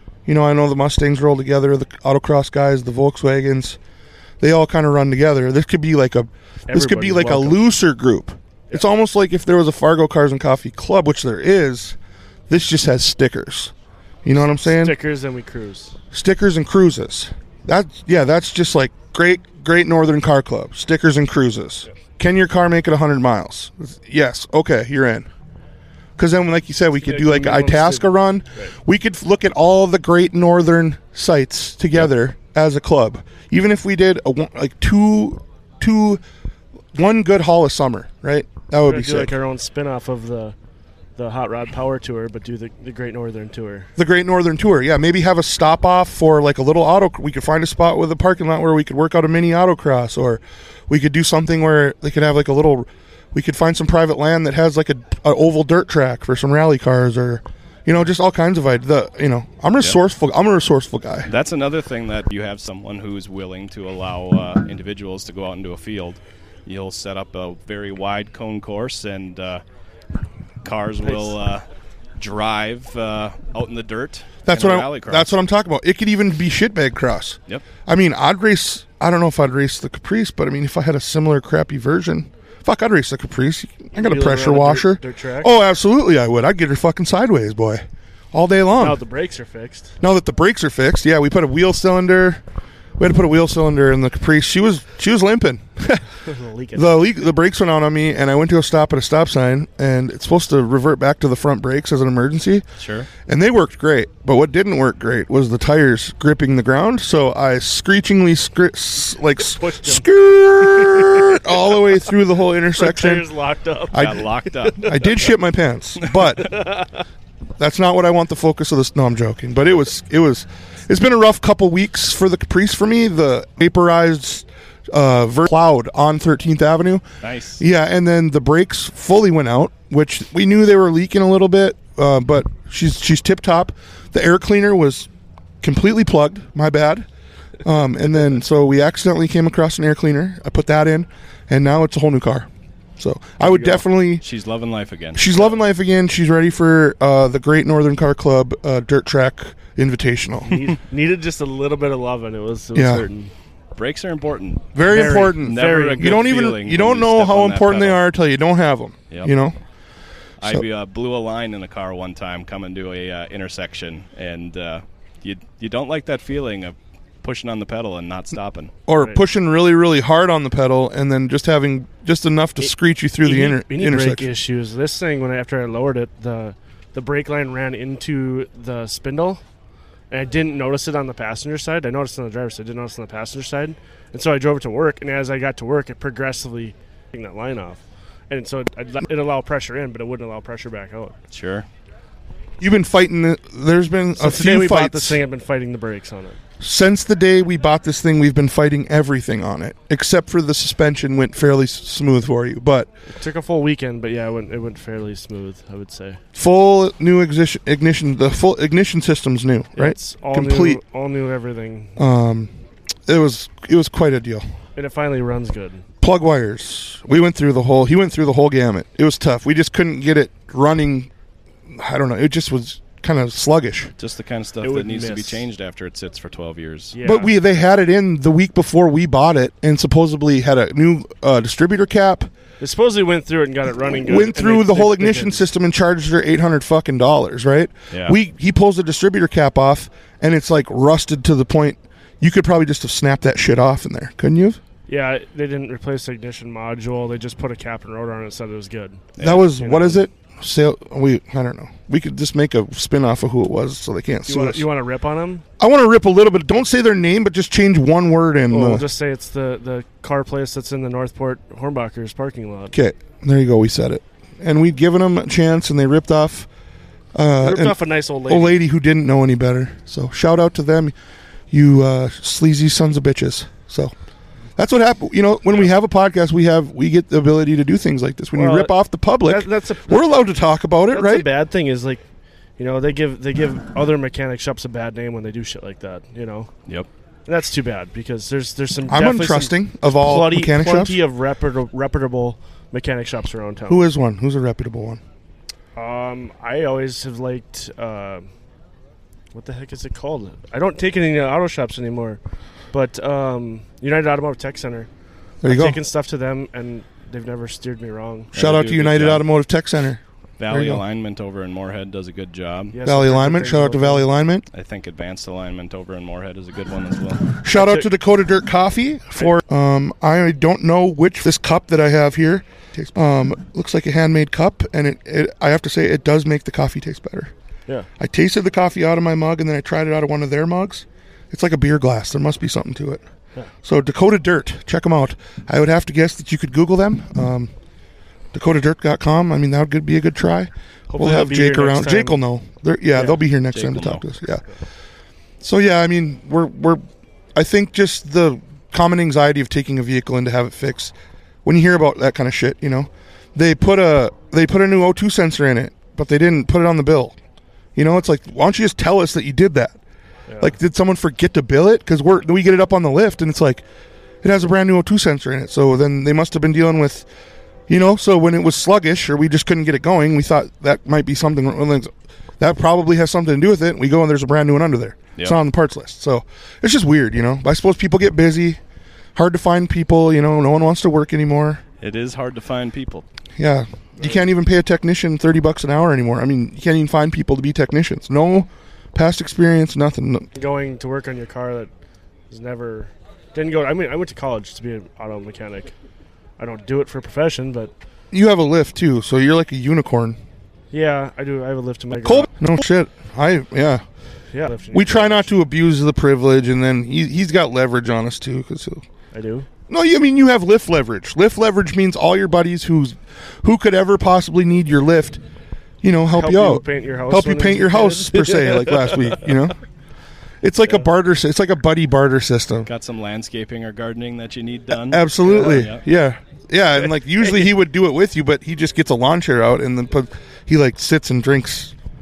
You know, I know the Mustangs roll together, the autocross guys, the Volkswagens. They all kind of run together. This could be like a this could be Everybody's like a welcome. looser group. It's almost like if there was a Fargo Cars and Coffee Club, which there is. This just has stickers. You know what I'm saying? Stickers and we cruise. stickers and cruises. That yeah, that's just like great great Northern Car Club stickers and cruises. Can your car make it 100 miles? Yes. Okay, you're in. Because then, like you said, we could Yeah, do like an minimum Itasca student. run. Right. We could f- look at all the great northern sites together as a club. Even if we did a, one- like two, two, one good haul a summer, right? That would We're be gonna do sick. like our own spin off of the the Hot Rod Power Tour, but do the, the Great Northern Tour. the Great Northern Tour. Yeah, maybe have a stop off for like a little auto. We could find a spot with a parking lot where we could work out a mini autocross, or we could do something where they could have like a little. We could find some private land that has like a, a oval dirt track for some rally cars, or you know, just all kinds of ideas. You know, I'm resourceful. I'm a resourceful guy. That's another thing that you have someone who's willing to allow uh, individuals to go out into a field. You'll set up a very wide cone course, and uh, cars will uh, drive uh, out in the dirt. That's in what a I, rallycross. that's what I'm talking about. It could even be shitbag cross. Yep. I mean, I'd race. I don't know if I'd race the Caprice, but I mean, if I had a similar crappy version, fuck, I'd race the Caprice. I got Wheel a it pressure around a dirt- washer. dirt track? Oh, absolutely, I would. I'd get her fucking sideways, boy, all day long. Now the brakes are fixed. now that the brakes are fixed, yeah, we put a wheel cylinder. We had to put a wheel cylinder in the Caprice. She was she was limping. Leaking. The leak, the brakes went out on me, and I went to a stop at a stop sign, and it's supposed to revert back to the front brakes as an emergency Sure. and they worked great. But what didn't work great was the tires gripping the ground. So I screechingly scri- s- like s- Pushed 'em. skirt all the way through the whole intersection. tires locked up. I- Got locked up. I did shit my pants, but that's not what I want the focus of this. No, I'm joking. But it was it was it's been a rough couple weeks for the Caprice for me. The vaporized uh, ver- cloud on 13th Avenue. nice. Yeah, and then the brakes fully went out, which we knew they were leaking a little bit, uh, but she's she's tip top. The air cleaner was completely plugged. My bad. Um, and then so we accidentally came across an air cleaner. I put that in, and now it's a whole new car. So I would you go. definitely. She's loving life again. She's loving life again. She's ready for uh, the Great Northern Car Club uh, Dirt Track Invitational. Need- needed just a little bit of love, and it was, it was Yeah. hurting. Brakes are important. Very, important. Never Very. a good you don't even feeling you don't when know step how on that important they pedal. are till you don't have them. Yep. You know. I So- uh, blew a line in a car one time coming to a uh, intersection, and uh, you you don't like that feeling of pushing on the pedal and not stopping. or pushing really really hard on the pedal and then just having just enough to screech you through the Any- inter- any brake intersection issues. This thing, when I, after I lowered it, the the brake line ran into the spindle, and I didn't notice it on the passenger side. I noticed it on the driver's side. I didn't notice it on the passenger side, and so I drove it to work. And as I got to work, it progressively took that line off, and so it would allow pressure in, but it wouldn't allow pressure back out. Sure. you've been fighting it- there's been So a today few we bought fights this thing. I've been fighting the brakes on it. since the day we bought this thing we've been fighting everything on it except for the suspension went fairly s- smooth for you but It took a full weekend, but yeah, it went, it went fairly smooth. I would say. full new ignition, ignition the full ignition system's new right It's all complete new, all new everything, um it was it was quite a deal and it finally runs good. plug wires. We went through the whole. He went through the whole gamut. It was tough. We just couldn't get it running. I don't know. It just was kind of sluggish. Just the kind of stuff It that would needs to be miss. changed after it sits for 12 years. Yeah. But we they had it in the week before we bought it, and supposedly had a new uh, distributor cap. They supposedly went through it and got it running good. went and through they- the they- whole they ignition didn't. system and charged her eight hundred fucking dollars, right? Yeah. We he pulls the distributor cap off, and it's like rusted to the point you could probably just have snapped that shit off in there, couldn't you? have? Yeah, they didn't replace the ignition module. They just put a cap and rotor on it and said it was good. That was you what know. is it? Sale? We I don't know. We could just make a spin off of who it was, so they can't You sue want us. you want to rip on them? I want to rip a little bit. Don't say their name, but just change one word in. Well, the, Oh, we'll just say it's the, the car place that's in the Northport Hornbacher's parking lot. okay, there you go. We said it, and we'd given them a chance, and they ripped off. Uh, Ripped an off a nice old lady. old lady who didn't know any better. So shout out to them, you uh, sleazy sons of bitches. So that's what happened. You know, when we have a podcast, we have we get the ability to do things like this. When you Well, rip off the public, That- that's a we're allowed to talk about it, that's right? the bad thing is like, you know, they give they give other mechanic shops a bad name when they do shit like that. You know, Yep. and that's too bad because there's there's some I'm definitely some untrusting of all plenty, mechanic shops. plenty of reputable, reputable mechanic shops around town. Who is one? Who's a reputable one? Um, I always have liked. Uh, what the heck is it called? I don't take it in the auto shops anymore, but um, United Automotive Tech Center. There you I've go. taken stuff to them, and they've never steered me wrong. Shout They out to do a good United job. Automotive Tech Center, Valley you go. Alignment over in Moorhead does a good job. Yes, Valley I've heard Alignment. good Shout out to things Valley Alignment. I think Advanced Alignment over in Moorhead is a good one as well. Shout I out to Dakota Dirt Coffee for um I don't know which this cup that I have here tastes um looks like a handmade cup and it, it I have to say it does make the coffee taste better. about- Yeah, I tasted the coffee out of my mug and then I tried it out of one of their mugs. It's like a beer glass. There must be something to it. So Dakota Dirt, check them out. I would have to guess that you could Google them. Um, DakotaDirt.com. I mean, that would be a good try. Hopefully we'll they'll have be here Jake next around. time. Jake will know. They're, yeah, they'll be here next Jake time to will talk to know. us. Yeah. So yeah, I mean, we're we're. I think just the common anxiety of taking a vehicle in to have it fixed. When you hear about that kind of shit, you know, they put a they put a new O2 sensor in it, but they didn't put it on the bill. You know, it's like, why don't you just tell us that you did that? Yeah. Like, did someone forget to bill it? Because we're we get it up on the lift, and it's like, it has a brand new O2 sensor in it. So then they must have been dealing with, you know. So when it was sluggish or we just couldn't get it going, we thought that might be something well, then that probably has something to do with it. And we go and there's a brand new one under there. It's Yep. not on the parts list. So it's just weird, you know. I suppose people get busy, hard to find people. You know, no one wants to work anymore. it is hard to find people. Yeah. You can't even pay a technician 30 bucks an hour anymore. I mean, you can't even find people to be technicians. No past experience, nothing. No- going to work on your car that is never didn't go. I mean, I went to college to be an auto mechanic. I don't do it for a profession, but You have a lift too, so you're like a unicorn. yeah, I do. I have a lift in my Cole, garage. no shit. I yeah. Yeah, lift in We your try not garage. to abuse the privilege, and then he, he's got leverage on us too. Because I do. no, you, I mean you have lift leverage. Lift leverage means all your buddies who's who could ever possibly need your lift, you know, help, you out, paint your house. help you when paint it's your good. house per se, like last week. You know, it's like a barter. sy- It's like a buddy barter system. Got some landscaping or gardening that you need done? Absolutely. Yeah. Yeah. yeah. and like usually he would do it with you, but he just gets a lawn chair out and then put, he like sits and drinks.